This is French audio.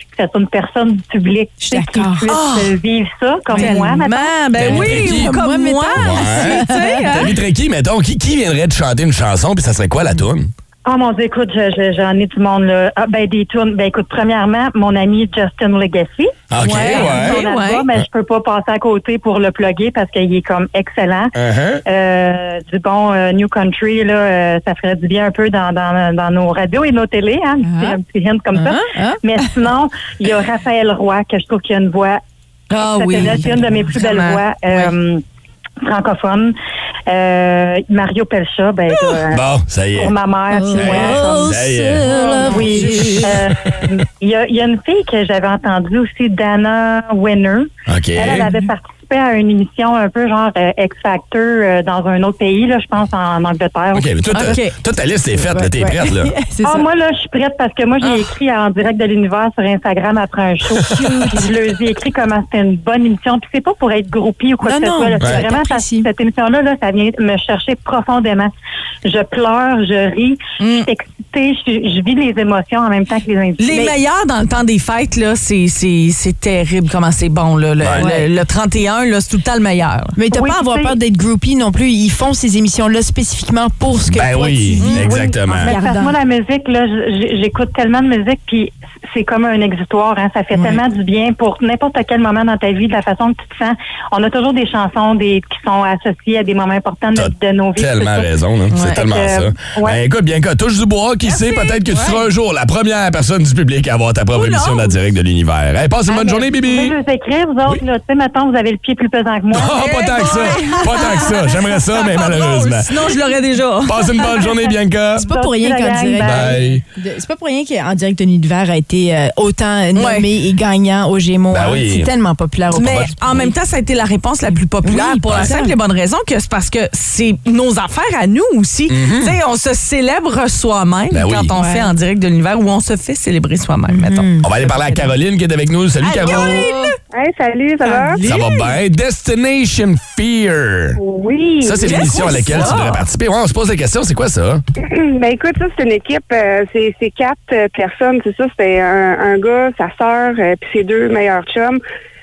ce soit une personne du public Je tu suis sais, qui d'accord. puisse euh, vivre ça comme moi. Ah! Tellement. mettons. Ben oui, Tellement. ou Moi, comme moi. mettons. Ouais. Tu sais, hein? T'as vu Tréki, mettons, qui, qui viendrait te chanter une chanson, puis ça serait quoi la toune? Oh mon Dieu, écoute, je- je- j'en ai du monde là. Ah, ben des tunes. Ben écoute, premièrement, mon ami Justin Legacy. euh, OK, Eh Ouais. Son ouais. album, ben, je peux pas passer à côté pour le plugger parce qu'il est comme excellent. Uh-huh. Euh, du bon euh, New Country, là, euh, ça ferait du bien un peu dans, dans, dans nos radios et nos télés, hein, un Ah. petit- un petit hint comme ça. Mais sinon, il y a Raphaël Roy, que je trouve qu'il a une voix Ah Ça, oui. c'est là, c'est une de mes plus belles Vraiment. voix euh, francophones. Euh, Mario Pelcha, Ah! ben, euh, Bon, ça y est. pour ma mère, puis moi. Hey, ça y est. comme- Oh, Oui. Euh, Il y, a- il y a une fille que j'avais entendue aussi, Dana Winner. OK. Elle, elle avait participé à une émission un peu genre euh, X Factor euh, dans un autre pays, là, je pense en Angleterre. OK, mais toi, t'as- Ok. toi, ta liste est faite, là, t'es prête, là. C'est Ah, ça. Ah. moi, là, je suis prête parce que moi, j'ai écrit en direct de l'univers sur Instagram après un show. je leur ai écrit comment c'était une bonne émission. Puis c'est pas pour être groupie ou quoi Non, que ce non, soit. là. C'est ouais. vraiment parce que T'apprécies. cette émission-là, là, ça vient me chercher profondément. Je pleure, je ris, je Mm. suis excitée, je, suis- je vis les émotions en même temps que les individus. Les meilleurs dans le temps des fêtes, là, c'est, c'est, c'est terrible comment c'est bon. Là. Le, Ouais. le- le 31, un, là, c'est tout le temps le meilleur. Mais t'as Oui, pas à avoir tu sais- peur d'être groupie non plus. Ils font ces émissions-là spécifiquement pour ce que Ben toi, oui, tu vis. exactement. en Mais parce que regardant. moi, la musique, là, j- j'écoute tellement de musique, puis c'est comme un exutoire. Hein? Ça fait tellement du bien pour n'importe quel moment dans ta vie, de la façon que tu te sens. On a toujours des chansons des, qui sont associées à des moments importants de, de nos vies. Tellement c'est ça. raison, là. c'est Fait tellement que, ça. ouais. Ben, écoute, Bianca, touche du bois, qui sait, peut-être que tu seras un jour la première personne du public à avoir ta propre émission de la direct de l'univers. Hey, passe une bonne journée, Vous Bibi! pouvez vous écrire, vous autres, là, tu sais, maintenant, vous avez le pied plus pesant que moi. Ah, pas tant que ça! Pas tant que ça! J'aimerais ça, mais malheureusement. Sinon, je l'aurais déjà. Passe une bonne journée, Bianca! C'est pas pour rien Sorti la qu'en gang, ben, direct. Bye! de- C'est pas pour rien qu'en direct de l'univers a été euh, autant nommé et gagnant au Gémeaux. Ben hein. oui. C'est tellement populaire au Mais Québec. en même temps, ça a été la réponse la plus populaire Oui, pour la ben ça. simple et bonne raison que c'est parce que c'est nos affaires à nous aussi. Tu sais, on se célèbre soi-même Ben oui. quand on fait en direct de l'univers ou on se fait célébrer soi-même, mettons. Ah On va aller parler à Caroline qui est avec nous. Salut, Caroline! Hey, salut, ça Ah va? Ça va bien? Destination Fear! Oui. Ça, c'est l'émission à laquelle tu devrais participer. Ouais, on se pose la question, c'est quoi ça? Ben écoute, ça c'est une équipe, euh, c'est c'est quatre euh, personnes, c'est ça, c'est un, un gars, sa sœur, euh, puis ses deux meilleurs chums.